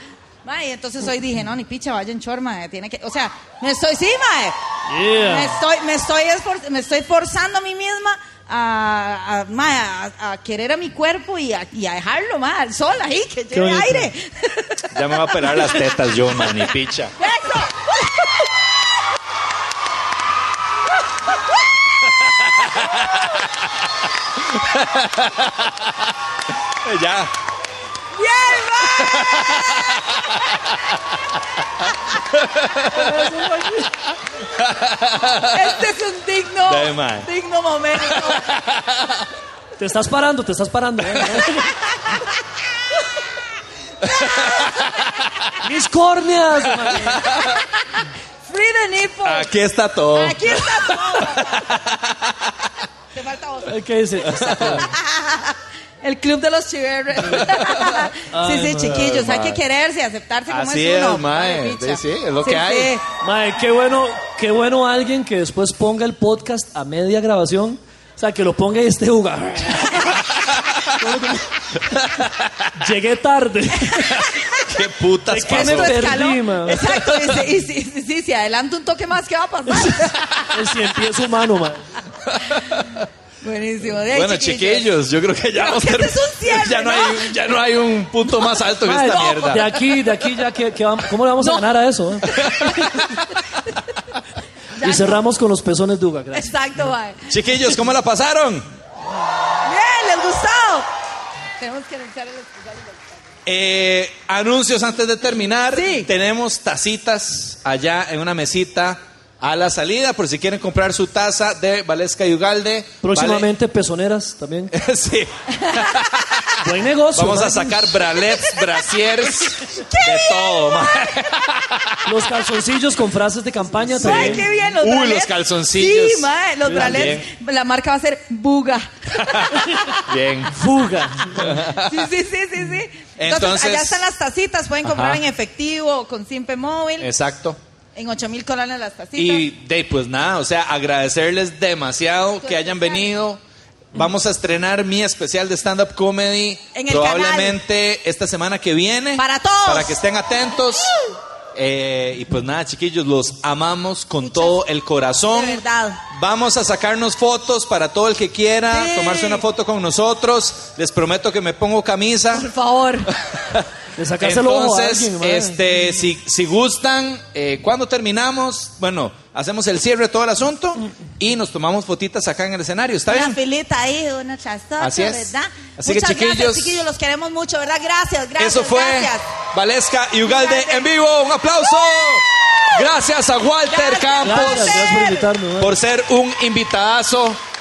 Mae, entonces hoy dije, no, ni picha, vaya en short, mae, tiene que, o sea, me estoy, sí, mae, Yeah. Me estoy, me estoy, esfor- me estoy forzando a mí misma a, a, mae, a- a querer a mi cuerpo y a, y a dejarlo más al sol ahí, que lleve bonito. aire. Ya me va a operar las tetas yo, man, ni picha. ¡Eso! Eh, Ya. Este es un digno, Dale, mae. digno momento. Te estás parando, te estás parando. ¿eh? Mis córneas. man. Free the nipple. Aquí está todo. Aquí está todo. Te falta vos. Ay, ¿Qué dice? El club de los chiverres. sí, sí, chiquillos. Hay que quererse, aceptarse como Así es es, uno. mae. Madre picha. Sí, sí, es lo que hay. sí. Mae, qué bueno, qué bueno alguien que después ponga el podcast a media grabación. O sea, que lo ponga y esté jugando. Llegué tarde. ¿Qué putas ¿De qué me pasó? Esto escaló. Perdí, mae. Exacto. Y si, y si- si- si- si adelanta un toque más, ¿qué va a pasar? Si empiezo humano, mae. Buenísimo. De ahí, Bueno, chiquillos, yo creo que ya vamos a que Eh, este es un cierre, ya, no ¿no? Hay, ya no hay un punto más alto que Mae, esta De mierda. aquí, de aquí ya que, que vamos- ¿cómo le vamos a ganar a eso? eh? Exacto. Y cerramos con los pezones de Uga, gracias. Exacto, mae. Chiquillos, ¿cómo la pasaron? Bien, ¿les gustó? Tenemos que revisar el Eh, anuncios antes de terminar. Tenemos tacitas allá en una mesita a la salida por si quieren comprar su taza de Valesca y Ugalde. Próximamente pezoneras también. Vale- Sí. Buen negocio. Vamos mae. a sacar bralets, brasiers, de todo. ma. Los calzoncillos con frases de campaña Ay, también. qué bien, los Uy, Uh, los bralets. calzoncillos. Sí, mae, los Yo bralets. La marca va a ser Buga. Bien. Fuga. Sí, sí, sí, sí, sí. Entonces, Entonces- allá están las tacitas, pueden comprar Ajá. en efectivo o con Simpe Móvil. Exacto. En 8 mil colones las tacitas. Y de, pues nada, o sea, agradecerles demasiado que hayan venido. Vamos a estrenar mi especial de stand-up comedy En el probablemente esta semana que viene. Para todos. Para que estén atentos. Eh, y pues nada, chiquillos, los amamos con todo el corazón. De verdad. Vamos a sacarnos fotos para todo el que quiera Sí. tomarse una foto con nosotros. Les prometo que me pongo camisa. Por favor. De sacarse el ojo a Entonces, alguien, mae. este, si, si gustan, eh, cuando terminamos, bueno, hacemos el cierre de todo el asunto y nos tomamos fotitas acá en el escenario, ¿está Una bien? filita ahí, una chastota, Así es. ¿verdad? Así que, Muchas chiquillos- gracias, chiquillos, los queremos mucho, ¿verdad? Gracias, gracias, Eso fue gracias. Valesca y Ugalde en vivo, un aplauso. Gracias a Walter Gracias, Campos Gracias, gracias por ¿eh? invitarme. mae. por ser un invitadazo.